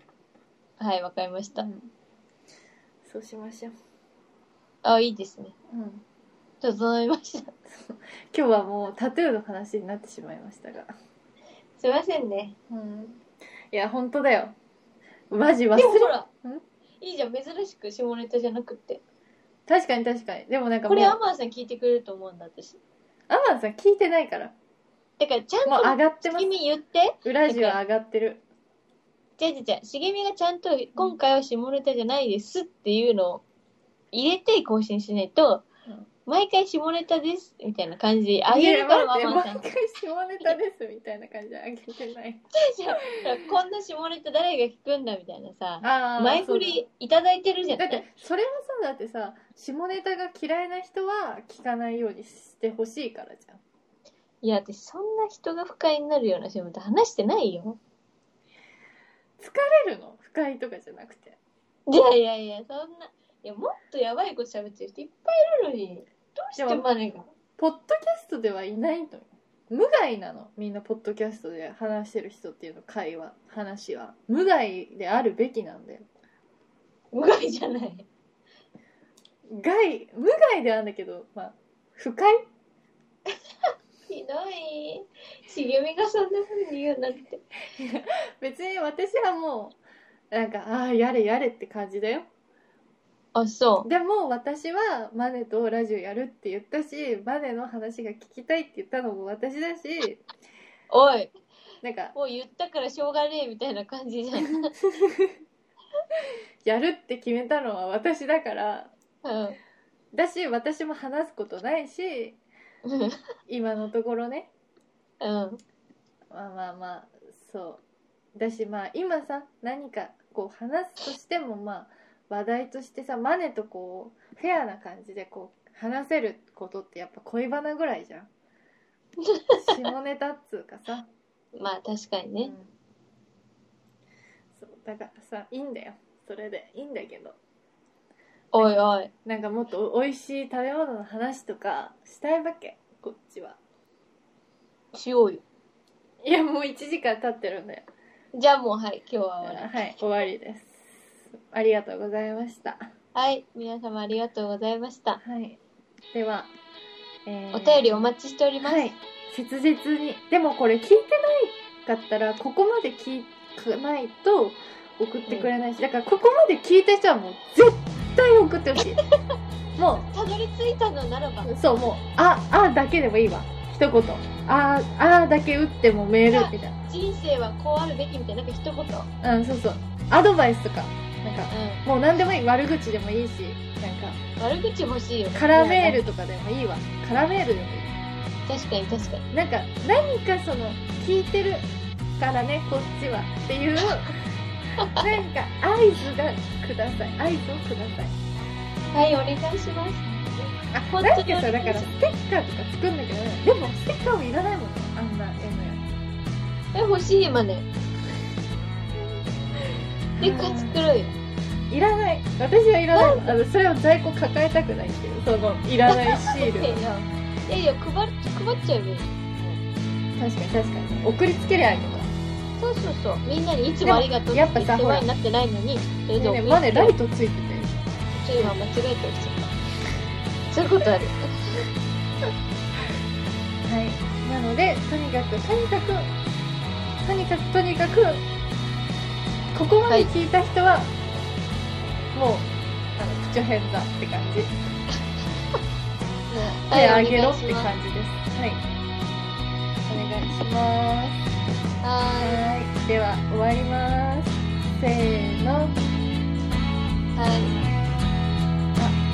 はいわかりました、うんそうしましょう、あいいですねうん、整いました今日はもうタトゥーの話になってしまいましたが、 すいませんねうん、いや本当だよマジ忘れでもほ らん、いいじゃん、珍しく下ネタじゃなくて。確かに確かにでもなんかこもうれアアマンさん聞いてくれると思うんだ、私。マンさん聞いてないからだから、ちゃんもう上と、がってます君言って。裏地は上がってるじゃあじゃあじゃあ茂みがちゃんと、今回は下ネタじゃないですっていうのを入れて更新しないと、うん毎回下ネタです、みたいな感じで、あげるから、アいやマン待さんって毎が。回下ネタですみたいな感じで上げてないじゃあこんな下ネタ誰が聞くんだ、みたいなさ、あー前振りいただいてるじゃそうだだっんて。それはさだってさ下ネタが嫌いな人は聞かないようにしてほしいからじゃんいや、私、そんな人が不快になるような下ネタ話してないよ。疲れるの不快とかじゃなくていやいやいや、そんな、いや、もっとやばいこと喋ってる人いっぱいいるのに、どうしてマネが。ポッドキャストではいないのよ無害なのみんなポッドキャストで話してる人っていうの会話話は無害であるべきなんだよ無害じゃない。害無害であるんだけどまあ不快ひどい。茂みがそんな風に言うなんて。別に私はもうなんかああやれやれって感じだよあ、そでも私はマネとラジオやるって言ったしマネの話が聞きたいって言ったのも私だしう。おい、なんかもう言ったからしょうがねえみたいな感じじゃん。やるって決めたのは私だからうん。だし私も話すことないしうん今のところねうん。まあまあまあそうだしまあ今さ何かこう話すとしてもまあ話題としてさマネとこうフェアな感じでこう話せることってやっぱ恋バナぐらいじゃん下ネタっつうかさ、まあ確かにうねん。、そうだからさいいんだよそれでいいんだけどおいおい。なんかもっと美味しい食べ物の話とかしたいわけこっちはしようよ。いやもう1時間経ってるんだよじゃあもうはい、今日は終わり。はい終わりですありがとうございましたはい、皆様ありがとうございました。はい。では、えーお便りお待ちしております。はい。切実に。でもこれ聞いてないかったら、ここまで聞かないと送ってくれないし、だからここまで聞いた人はもう絶対送ってほ しい。もたどり着いたのならば、う、そう、もう、あ、あだけでもいいわ。一言。あ、あだけ打ってもメールみたい人生はこうあるべきみたいな、なんか一言。うん。な。うん、そうそう。アドバイスとか、なんか、もう何でもいい。悪口でもいいし、なんか、悪口欲しいよね。カラメールとかでもいいわ。カラメールでもいい。確かに確かに。なんか何かその聞いてるからねこっちはっていうなんか合図がください合図をくださいはい、お願いします。あ本当なんにかさだからステッカーとか作んなきゃダメだでもステッカーもいらないもんねあんな絵のやえ、欲しい今 ね。つでっかい作ろうよ。いらない私はいらないのあのそれを在庫抱えたくないっていうそのいらない シールいやいや、いやいや配る配っちゃえばいいよ。確かに確かに送りつけりゃいいのかそうそうそう。みんなにいつもありがとうって言やっっぱてさほら前になってないのに、それねでえね送えるマネライトつちいててょっと今間違えて起きちゃった。そういうことある。はいなのでとにかくとにかくとにかくとにかくここまで聞いた人は、もうあの口を変だって感じは手い、あげろおっ願ていします感じですはいお願いしますははいでは終わりますせーのーい。はい。